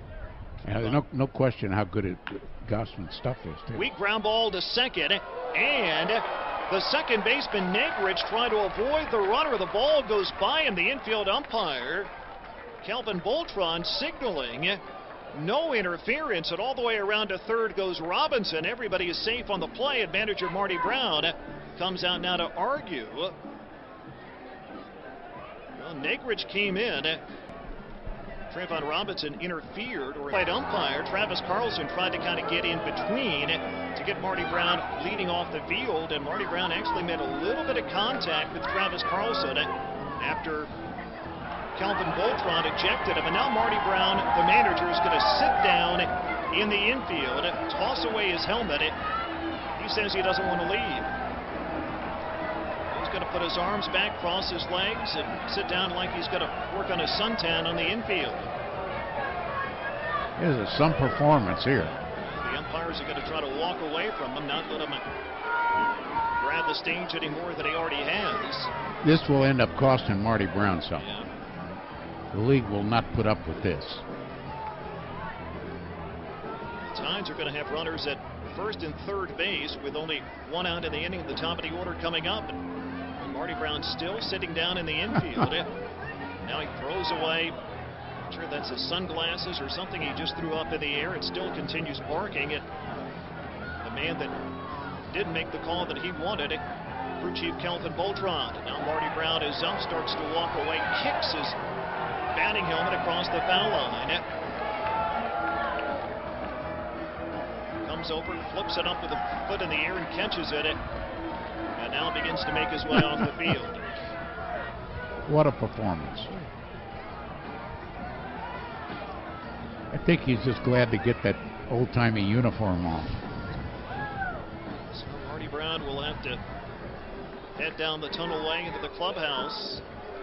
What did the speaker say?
Yeah, no, no question how good it, Gausman's stuff is. Too. Weak ground ball to second, and the second baseman Negrych trying to avoid the runner. The ball goes by him. The infield umpire, Calvin Boltron, signaling no interference, and all the way around to third goes Robinson. Everybody is safe on the play, and manager Marty Brown comes out now to argue. Well, Negrych came in. Trayvon Robinson interfered or played umpire. Travis Carlson tried to kind of get in between to get Marty Brown leading off the field, and Marty Brown actually made a little bit of contact with Travis Carlson after Calvin Boltron ejected him. And now Marty Brown, the manager, is going to sit down in the infield, toss away his helmet. He says he doesn't want to leave. He's going to put his arms back, cross his legs, and sit down like he's going to work on his suntan on the infield. This is some performance here. The umpires are going to try to walk away from him, not let him grab the stage any more than he already has. This will end up costing Marty Brown something. Yeah. The league will not put up with this. The Tides are going to have runners at first and third base with only one out in the inning. The top of the order coming up. Marty Brown still sitting down in the infield. now he throws away. I'm sure that's his sunglasses or something he just threw up in the air. It still continues barking at the man that didn't make the call that he wanted. Crew Chief Calvin Boltron. Now Marty Brown is up, starts to walk away, kicks his batting helmet across the foul line. Comes over, flips it up with a foot in the air and catches it. And now begins to make his way off the field. What a performance. I think he's just glad to get that old-timey uniform off. So Marty Brown will have to head down the tunnelway into the clubhouse.